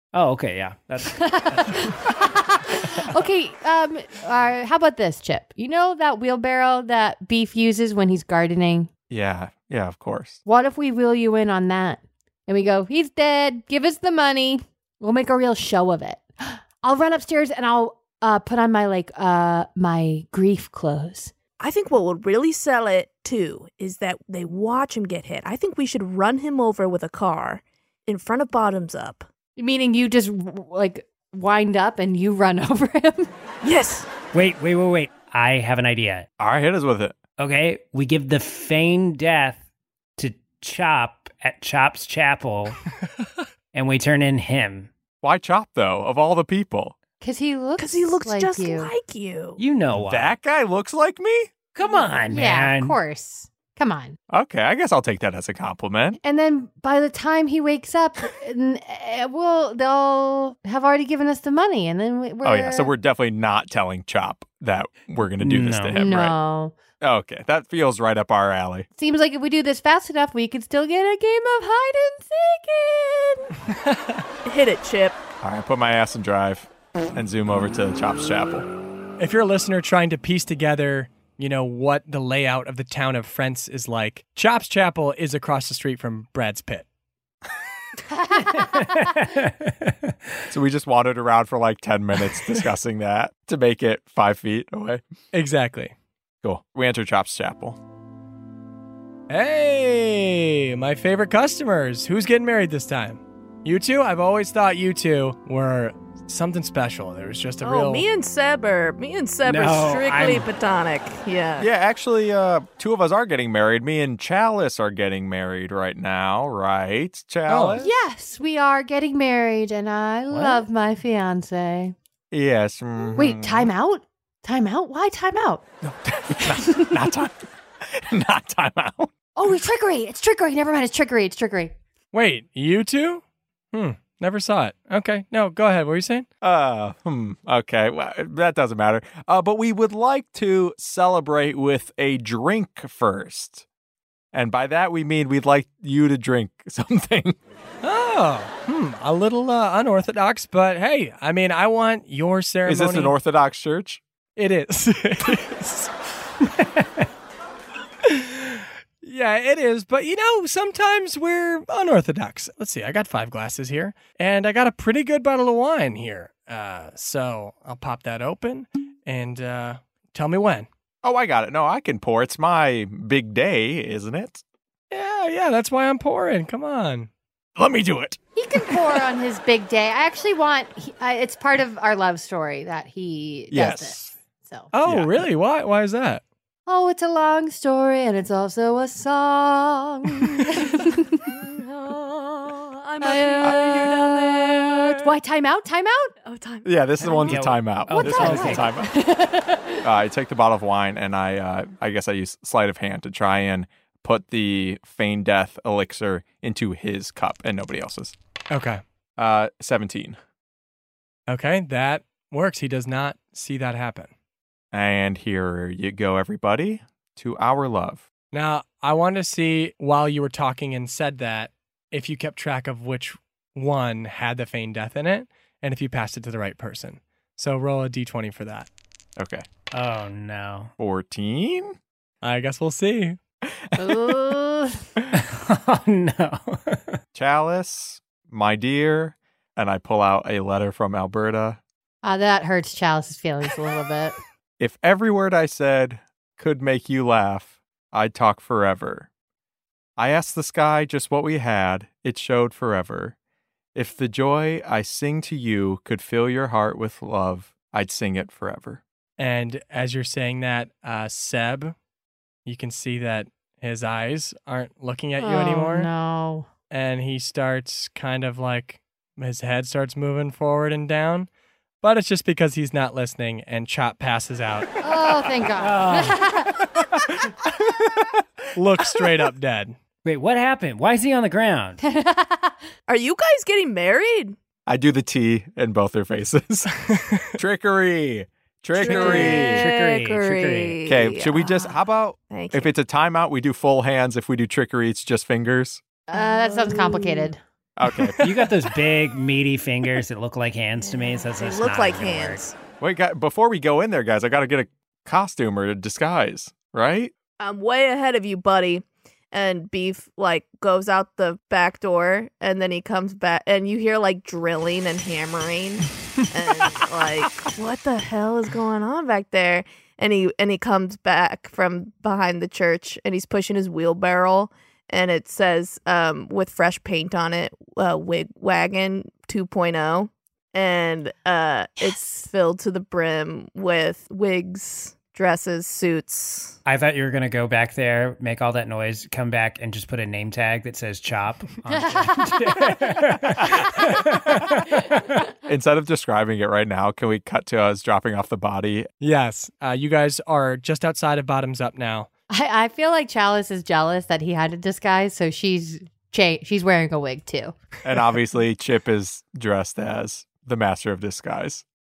Oh, okay. Yeah. That's, okay. Um. Uh, how about this, Chip? You know that wheelbarrow that Beef uses when he's gardening. Yeah, yeah, of course. What if we wheel you in on that? And we go, he's dead. Give us the money. We'll make a real show of it. I'll run upstairs and I'll uh, put on my like uh my grief clothes. I think what would really sell it too is that they watch him get hit. I think we should run him over with a car in front of Bottoms Up. Meaning you just like wind up and you run over him. Yes. wait, wait, wait, wait. I have an idea. All right, hit us with it. Okay. We give the feigned death to Chop at Chop's Chapel and we turn in him. Why Chop though? Of all the people, Cause he looks Because he looks like just you. like you. You know what? that guy looks like me. Come on, yeah, man. of course. Come on. Okay, I guess I'll take that as a compliment. And then by the time he wakes up, n- eh, we'll they'll have already given us the money, and then we- we're Oh yeah, so we're definitely not telling Chop that we're gonna do this to No. him, no. right? Okay, that feels right up our alley. Seems like if we do this fast enough, we could still get a game of hide and seek. in. Hit it, Chip. All right, put my ass in drive and zoom over to Chop's Chapel. If you're a listener trying to piece together, you know, what the layout of the town of Frentz is like, Chops Chapel is across the street from Brad's Pit. So we just wandered around for like 10 minutes discussing that to make it five feet away. Exactly. Cool. We enter Chop's Chapel. Hey, my favorite customers. Who's getting married this time? You two? I've always thought you two were something special. There was just a oh, real. me and Seb are me and Seb No, are strictly I'm- platonic. Yeah. Yeah, actually, uh, two of us are getting married. Me and Chalice are getting married right now, right? Chalice? Yes, we are getting married, and I love my fiance. Yes. mhm. Wait, time out? Time out? Why time out? not, not time. Not time out. Oh, it's trickery. It's trickery. Never mind. It's trickery. It's trickery. Wait, you two? Hmm, never saw it. Okay, no, go ahead. What were you saying? Uh, hmm, okay. Well, that doesn't matter. Uh, but we would like to celebrate with a drink first. And by that, we mean we'd like you to drink something. Oh, hmm, a little uh, unorthodox, but hey, I mean, I want your ceremony. Is this an Orthodox church? It is. It is. yeah, it is. But you know, sometimes we're unorthodox. Let's see. I got five glasses here, and I got a pretty good bottle of wine here. Uh, so I'll pop that open, and uh, tell me when. Oh, I got it. No, I can pour. It's my big day, isn't it? Yeah, yeah. That's why I'm pouring. Come on. Let me do it. He can pour on his big day. I actually want. He, I it's part of our love story that he does Yes. this. So. Oh, Yeah. really? Why? Why is that? Oh, it's a long story, and it's also a song. I'm I am- Why time out? Time out? Oh, time. Yeah, this is the one to Yeah, time out. oh, this that's one's right. the time out. Uh, I take the bottle of wine and I, uh, I guess I use sleight of hand to try and put the feign death elixir into his cup and nobody else's. Okay. Uh, 17. Okay. That works. He does not see that happen. And here you go, everybody, to our love. Now, I want to see while you were talking and said that if you kept track of which one had the feigned death in it and if you passed it to the right person. So roll a d20 for that. Okay. Oh no. 14? I guess we'll see. Ooh. oh no. Chalice, my dear. And I pull out a letter from Alberta. Ah, that hurts Chalice's feelings a little bit. If every word I said could make you laugh, I'd talk forever. I asked the sky just what we had, it showed forever. If the joy I sing to you could fill your heart with love, I'd sing it forever. And as you're saying that, uh, Seb, you can see that his eyes aren't looking at you Oh, anymore. No. And he starts kind of like his head starts moving forward and down. But it's just because he's not listening and Chop passes out, Oh, thank God. looks straight up dead. Wait, what happened? Why is he on the ground? Uh, Are you guys getting married? I do the T in both their faces. Trickery. Trickery. Trickery, Trickery. Okay, should we just, how about Thank if you. it's a timeout, we do full hands. If we do trickery, it's just fingers. uh, that sounds complicated. Okay. you got those big meaty fingers that look like hands to me. So that's They just look not like gonna work. hands. Wait, guy, before we go in there, guys, I got to get a costume or a disguise, right? I'm way ahead of you, buddy. And Beef like goes out the back door, and then he comes back, and you hear like drilling and hammering, and like what the hell is going on back there? And he and he comes back from behind the church, and he's pushing his wheelbarrow, and it says um, with fresh paint on it, uh, wig wagon 2.0, and uh, it's filled to the brim with wigs, dresses, suits. I thought you were gonna go back there, make all that noise, come back, and just put a name tag that says "Chop." on it. Instead of describing it right now, can we cut to us dropping off the body? Yes. Uh, you guys are just outside of Bottoms Up now. I, I feel like Chalice is jealous that he had a disguise, so she's cha- she's wearing a wig too. And obviously, Chip is dressed as the master of disguise,